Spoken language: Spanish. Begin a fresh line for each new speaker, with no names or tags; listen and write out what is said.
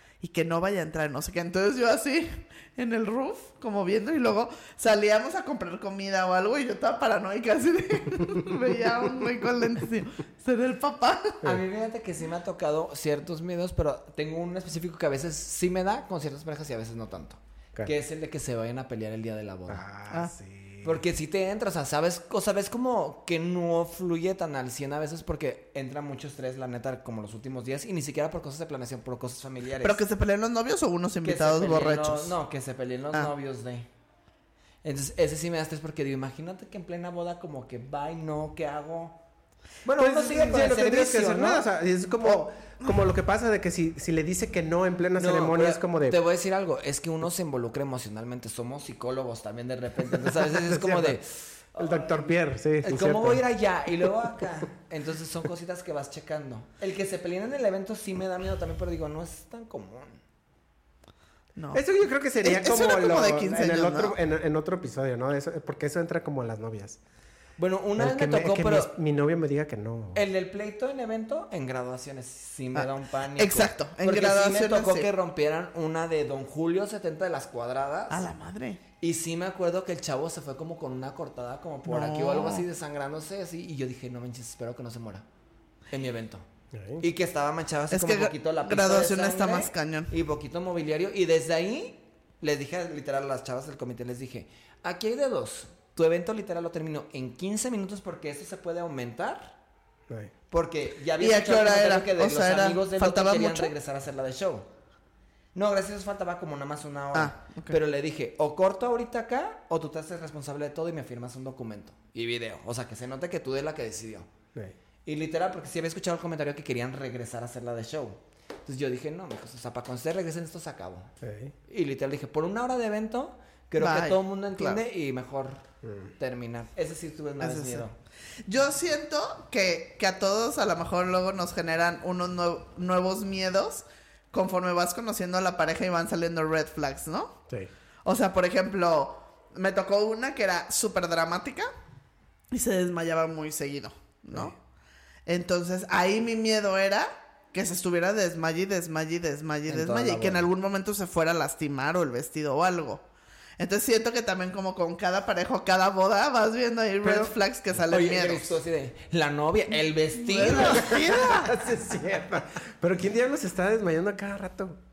y que no vaya a entrar, no sé qué. Entonces, yo así, en el roof, como viendo, y luego salíamos a comprar comida o algo, y yo estaba paranoica, así de. veía a un güey con lentes y yo, será el papá.
A mí fíjate que sí me ha tocado ciertos miedos, pero tengo un específico que a veces sí me da con ciertas parejas y a veces no tanto.
¿Qué?
Que es el de que se vayan a pelear el día de la boda.
Ah,
Ah.
sí.
Porque si te entras, o sea, sabes, o sabes como que no fluye tan al 100 a veces porque entra mucho estrés, la neta, como los últimos días y ni siquiera por cosas de planeación, por cosas familiares.
Pero que se peleen los novios o unos
Que se
invitados
peleen
borrachos.
los- no, que se peleen los
Ah.
novios de. Entonces, ese sí me da estrés porque digo, imagínate que en plena boda como que, bye, no, ¿qué hago? Bueno,
Pues,
uno
sí,
sigue
sí,
con el
no tendrías que
servicio,
hacer
¿no? Oh.
nada. O sea, es como, como lo que pasa de que si, si le dice que no en plena
No,
ceremonia
pero
es como de.
Te voy a decir algo, es que uno se involucra emocionalmente, somos psicólogos también de repente, entonces a veces es como de...
El doctor Pierre, sí. sí,
¿Cómo
cierto.
voy a ir allá? Y luego acá. Entonces son cositas que vas checando. El que se peleen en el evento sí me da miedo también, pero digo, no es tan común.
No.
Eso yo creo que sería
Es- eso
como,
era como
lo-
de 15
en, el
años,
otro,
¿no?
en, en otro episodio, ¿no? Eso- porque eso entra como a las novias.
Bueno, una
El
vez
que
me
me-
tocó,
que
pero
mis- mi, novio me diga que no.
el del pleito en evento, en graduaciones, sí me
Ah,
da un pánico.
exacto, en
Porque sí
graduaciones,
me tocó
sí.
que rompieran una de Don Julio 70 de las cuadradas.
A la madre.
Y sí me acuerdo que el chavo se fue como con una cortada como por aquí o algo así, desangrándose así. Y yo dije, no manches, espero que no se muera en mi evento.
Ay.
Y que estaba manchada así
Es
como
que gra-
poquito la pista de
graduación está
sangre
más cañón.
Y poquito mobiliario. Y desde ahí les dije literal a las chavas del comité, les dije, aquí hay de dos. Tu evento literal lo termino en 15 minutos porque esto se puede aumentar.
Ay.
Porque ya había
¿Y a
escuchado
qué hora
el comentario
era?
que de
O
los
sea, era-
amigos de él
¿faltaba
que querían
mucho?
regresar a hacer la de show. No, gracias a Dios faltaba como nada más una hora.
Ah, ok.
Pero le dije, o corto ahorita acá, o tú te haces responsable de todo y me firmas un documento y video. O sea, que se note que tú eres la que decidió.
Ay.
Y literal, porque sí había escuchado el comentario que querían regresar a hacer la de show. Entonces yo dije, no, mijos, o sea, para cuando ustedes regresen esto se acabó.
Ay.
Y literal dije, por una hora de evento, creo
Bye.
que todo el mundo entiende y mejor terminar. Ese sí tuve más
Ese sí.
miedo.
Yo siento que, que a todos a lo mejor luego nos generan unos nue- nuevos miedos conforme vas conociendo a la pareja y van saliendo red flags, ¿no?
Sí.
O sea, por ejemplo, me tocó una que era súper dramática y se desmayaba muy seguido, ¿no?
Sí.
Entonces ahí mi miedo era que se estuviera desmaye y desmaye y desmaye y
En toda
desmaye
la
y que en
boda.
algún momento se fuera a lastimar o el vestido o algo. Entonces siento que también como con cada pareja o cada boda vas viendo ahí
Pero-
red flags que salen
Oye,
miedos.
Cristo, así de, la novia, el vestido.
Ah, Sí, es cierto. Pero ¿quién diablos se está desmayando a cada rato?